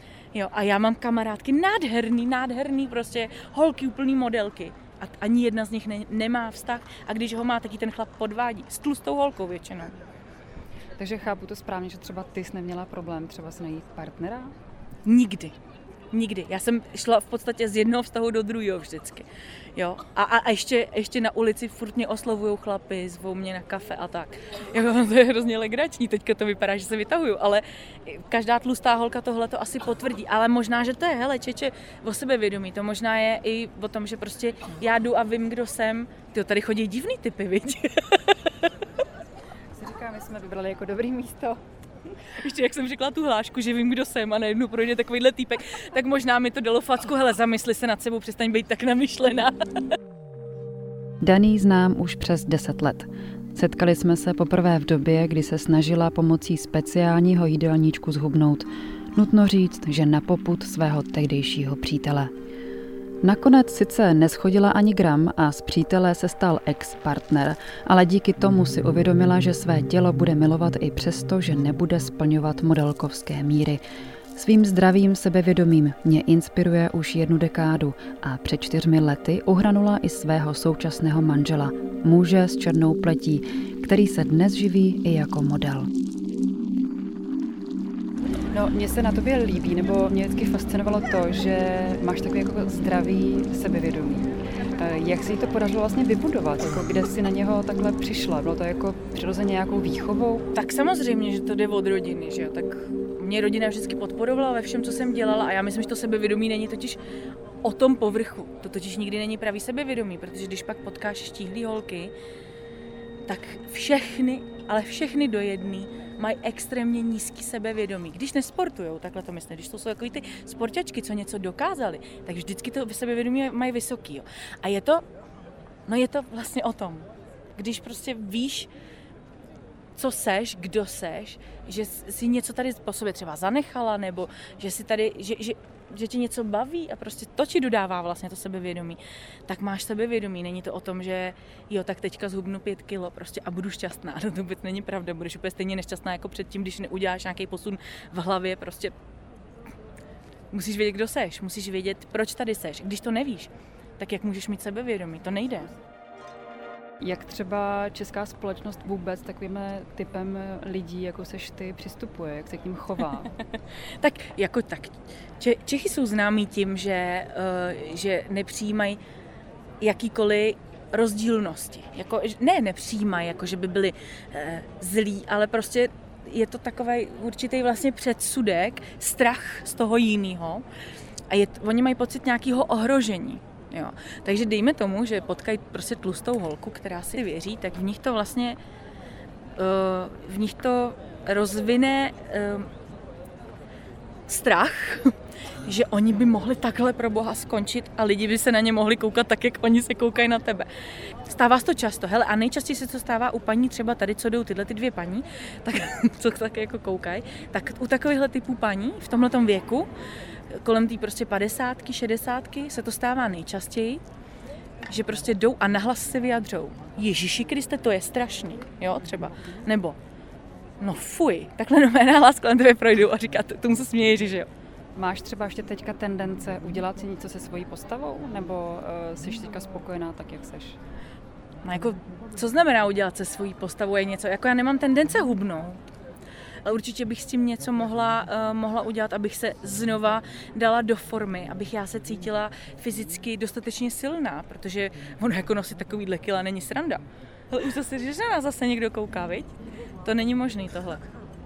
Jo, a já mám kamarádky nádherný, nádherný prostě holky, úplný modelky. A ani jedna z nich ne, nemá vztah a když ho má, tak ten chlap podvádí. S tlustou holkou většinou. Takže chápu to správně, že třeba ty jsi neměla problém třeba s najít partnera? Nikdy. Nikdy. Já jsem šla v podstatě z jednoho vztahu do druhého vždycky. Jo. A, a, a ještě, ještě na ulici furt mě oslovují chlapy, zvou mě na kafe a tak. Jako, to je hrozně legrační, teďka to vypadá, že se vytahuju, ale každá tlustá holka tohle to asi potvrdí. Ale možná, že to je, hele, čeče, o sebevědomí. To možná je i o tom, že prostě já jdu a vím, kdo jsem. Ty tady chodí divný typy, viď? si říká, my jsme vybrali jako dobrý místo. Ještě jak jsem řekla tu hlášku, že vím, kdo jsem a najednou projde takovýhle týpek, tak možná mi to dalo facku, hele, zamysli se nad sebou, přestaň být tak namyšlená. Daný znám už přes 10 let. Setkali jsme se poprvé v době, kdy se snažila pomocí speciálního jídelníčku zhubnout. Nutno říct, že na poput svého tehdejšího přítele. Nakonec sice neschodila ani gram a z přítele se stal ex-partner, ale díky tomu si uvědomila, že své tělo bude milovat i přesto, že nebude splňovat modelkovské míry. Svým zdravým sebevědomím mě inspiruje už jednu dekádu a před čtyřmi lety uhranula i svého současného manžela, muže s černou pletí, který se dnes živí i jako model. No, mně se na tobě líbí, nebo mě vždycky fascinovalo to, že máš takový jako zdravý sebevědomí. Jak se jí to podařilo vlastně vybudovat? Jako kde jsi na něho takhle přišla? Bylo to jako přirozeně nějakou výchovou? Tak samozřejmě, že to jde od rodiny, že jo? Tak mě rodina vždycky podporovala ve všem, co jsem dělala a já myslím, že to sebevědomí není totiž o tom povrchu. To totiž nikdy není pravý sebevědomí, protože když pak potkáš štíhlý holky, tak všechny, ale všechny do jedné mají extrémně nízký sebevědomí. Když nesportují, takhle to myslím, když to jsou takový ty sportačky, co něco dokázali, tak vždycky to sebevědomí mají vysoký. Jo. A je to, no je to vlastně o tom. Když prostě víš, co seš, kdo seš, že si něco tady po sobě třeba zanechala, nebo že si tady, že, že že tě něco baví a prostě to ti dodává vlastně to sebevědomí, tak máš sebevědomí. Není to o tom, že jo, tak teďka zhubnu pět kilo prostě a budu šťastná. To vůbec není pravda. Budeš úplně stejně nešťastná jako předtím, když neuděláš nějaký posun v hlavě. Prostě musíš vědět, kdo seš. Musíš vědět, proč tady seš. Když to nevíš, tak jak můžeš mít sebevědomí? To nejde. Jak třeba česká společnost vůbec takovým typem lidí, jako seš ty, přistupuje? Jak se k ním chová? tak jako tak. Čechy jsou známí tím, že, uh, že nepřijímají jakýkoliv rozdílnosti. Jako, ne nepřijímají, jako že by byli uh, zlí, ale prostě je to takový určitý vlastně předsudek, strach z toho jiného a je, oni mají pocit nějakého ohrožení. Jo. Takže dejme tomu, že potkají prostě tlustou holku, která si věří, tak v nich to vlastně uh, v nich to rozvine uh, strach, že oni by mohli takhle pro Boha skončit a lidi by se na ně mohli koukat tak, jak oni se koukají na tebe. Stává se to často. Hele, a nejčastěji se to stává u paní třeba tady, co jdou tyhle ty dvě paní, tak co tak jako koukají, tak u takovýchhle typů paní v tomhle věku, kolem té prostě padesátky, šedesátky, se to stává nejčastěji, že prostě jdou a nahlas se vyjadřou. Ježíši Kriste, to je strašný, jo, třeba. Nebo, no fuj, takhle nové nahlas kolem tebe projdou a říká, tomu se směje Ježíš, jo. Máš třeba ještě teďka tendence udělat si něco se svojí postavou, nebo uh, jsi teďka spokojená tak, jak seš? No jako, co znamená udělat se svojí postavou je něco, jako já nemám tendence hubnout, ale určitě bych s tím něco mohla, uh, mohla udělat, abych se znova dala do formy, abych já se cítila fyzicky dostatečně silná, protože ono jako nosit takovýhle kila není sranda. Ale už zase, že na nás zase někdo kouká, viď? To není možný tohle.